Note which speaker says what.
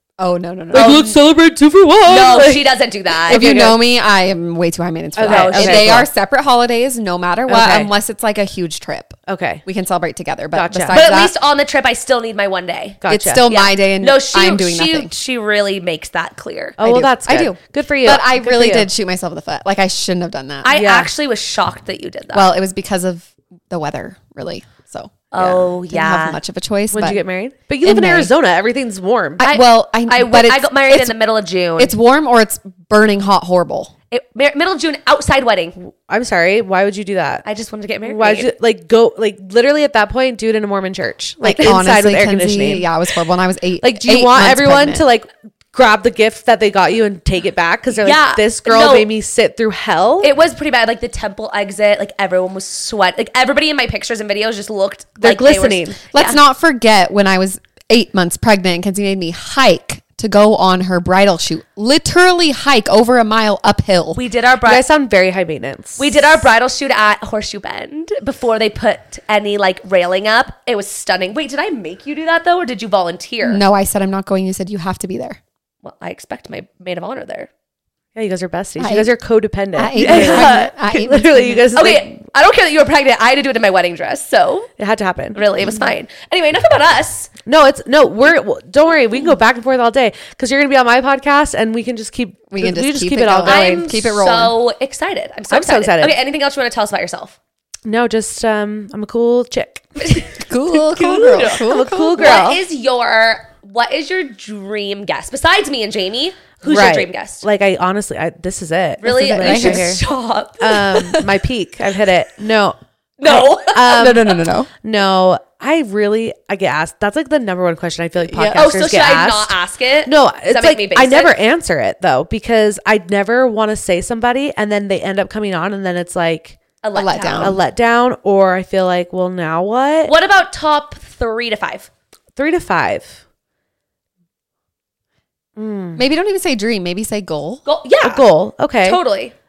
Speaker 1: Oh no no no.
Speaker 2: let's celebrate two for one.
Speaker 3: No, she doesn't do that.
Speaker 1: if you know me, I am way too high maintenance for
Speaker 2: Okay,
Speaker 1: that.
Speaker 2: okay,
Speaker 1: they
Speaker 2: cool.
Speaker 1: are separate holidays, no matter what,
Speaker 2: Okay.
Speaker 1: unless it's like a huge trip.
Speaker 2: Okay,
Speaker 1: We can celebrate together, but
Speaker 2: Gotcha.
Speaker 1: besides
Speaker 3: but at
Speaker 1: that,
Speaker 3: least on the trip, I still need my one day.
Speaker 2: gotcha.
Speaker 1: it's still my day, and
Speaker 3: No, she,
Speaker 1: I'm doing
Speaker 3: she,
Speaker 1: nothing.
Speaker 3: she really makes that clear.
Speaker 2: Oh well,
Speaker 1: do.
Speaker 2: that's
Speaker 1: I
Speaker 2: good.
Speaker 1: do.
Speaker 2: Good for you.
Speaker 1: But I
Speaker 2: Good for
Speaker 1: really
Speaker 2: you.
Speaker 1: did shoot myself in the foot. Like I shouldn't have done that.
Speaker 3: I
Speaker 2: Yeah.
Speaker 3: actually was shocked that you did that.
Speaker 1: well, it was because of the weather, really. So
Speaker 3: Oh,
Speaker 1: didn't have
Speaker 3: yeah.
Speaker 1: much of a choice.
Speaker 2: When
Speaker 1: but
Speaker 2: did you get married? But you live in
Speaker 1: May.
Speaker 2: Arizona. Everything's warm.
Speaker 1: I, well, I,
Speaker 3: I,
Speaker 1: but it's,
Speaker 3: I got married in
Speaker 1: it's-
Speaker 3: the middle of June.
Speaker 1: It's warm or it's burning hot, horrible.
Speaker 3: It- mar- middle of June, outside wedding.
Speaker 2: I'm sorry. Why would you do that?
Speaker 3: I just wanted to get married.
Speaker 2: Why would you like go like literally at that point, do it in a Mormon church, like, inside with air
Speaker 1: Kenzie,
Speaker 2: conditioning?
Speaker 1: Yeah, it was horrible. And I was eight.
Speaker 2: Like, do you
Speaker 1: eight
Speaker 2: want
Speaker 1: months
Speaker 2: everyone
Speaker 1: pregnant.
Speaker 2: to like grab the gift that they got you and take it back because they're
Speaker 3: Yeah,
Speaker 2: like, this girl
Speaker 3: no.
Speaker 2: made me sit through hell?
Speaker 3: It was pretty bad. Like the temple exit, like everyone was sweat. Like everybody in my pictures and videos just looked
Speaker 2: They're
Speaker 3: like
Speaker 2: glistening.
Speaker 3: They were,
Speaker 1: Let's not forget when I was eight months pregnant, and Kenzie made me hike to go on her bridal shoot. Literally hike over a mile uphill.
Speaker 3: we did our
Speaker 2: you
Speaker 3: bridal.
Speaker 2: guys sound very high maintenance.
Speaker 3: We did our bridal shoot at Horseshoe Bend before they put any like railing up. It was stunning. Wait, did I make you do that though, or did you volunteer?
Speaker 1: no, I said I'm not going. You said you have to be there.
Speaker 3: Well, I expect my maid of honor there.
Speaker 2: yeah, you guys are besties.
Speaker 1: I-
Speaker 2: you guys are codependent.
Speaker 1: I ate my pregnant- I ate my
Speaker 2: literally, you guys like,
Speaker 3: Okay, I don't care that you were pregnant. I had to do it in my wedding dress, so
Speaker 2: it had to happen.
Speaker 3: really, it was fine. Anyway, enough about us.
Speaker 2: No, it's no. We're well, don't worry. We can go back and forth all day because you're gonna be on my podcast, and we can just keep
Speaker 1: We can just keep it
Speaker 2: it, all
Speaker 1: going.
Speaker 2: going.
Speaker 3: I'm
Speaker 1: Keep it rolling.
Speaker 3: So excited! I'm so
Speaker 2: I'm so
Speaker 3: excited.
Speaker 2: excited.
Speaker 3: Okay, anything else you want to tell us about yourself?
Speaker 2: No, just um, I'm a cool chick.
Speaker 1: Cool, cool girl.
Speaker 2: I'm
Speaker 1: Cool.
Speaker 2: a cool girl.
Speaker 3: What is your what is your dream guest besides me and Jamie? Who's your
Speaker 2: Right.
Speaker 3: dream guest?
Speaker 2: Like I honestly, I this is it.
Speaker 3: really,
Speaker 1: is it
Speaker 3: you
Speaker 1: right
Speaker 3: should
Speaker 1: here.
Speaker 3: stop.
Speaker 2: um, my peak. I've hit it. No,
Speaker 3: no.
Speaker 2: uh,
Speaker 1: no, no, no, no, no.
Speaker 2: no. I really, I get asked. That's like the number one question I feel like podcasters
Speaker 3: oh, so
Speaker 2: get
Speaker 3: should I
Speaker 2: asked.
Speaker 3: not ask it?
Speaker 2: No,
Speaker 3: Does that
Speaker 2: it's
Speaker 3: make
Speaker 2: like
Speaker 3: me
Speaker 2: I
Speaker 3: basic?
Speaker 2: never answer it though because I never want to say somebody and then they end up coming on and then it's like
Speaker 3: a
Speaker 1: A
Speaker 3: letdown.
Speaker 1: letdown.
Speaker 2: a letdown or I feel like well now what?
Speaker 3: What about top three to five?
Speaker 2: Three to five.
Speaker 1: Mm. Maybe don't even say dream. Maybe say goal.
Speaker 3: Go- yeah,
Speaker 2: A goal. Okay.
Speaker 3: totally.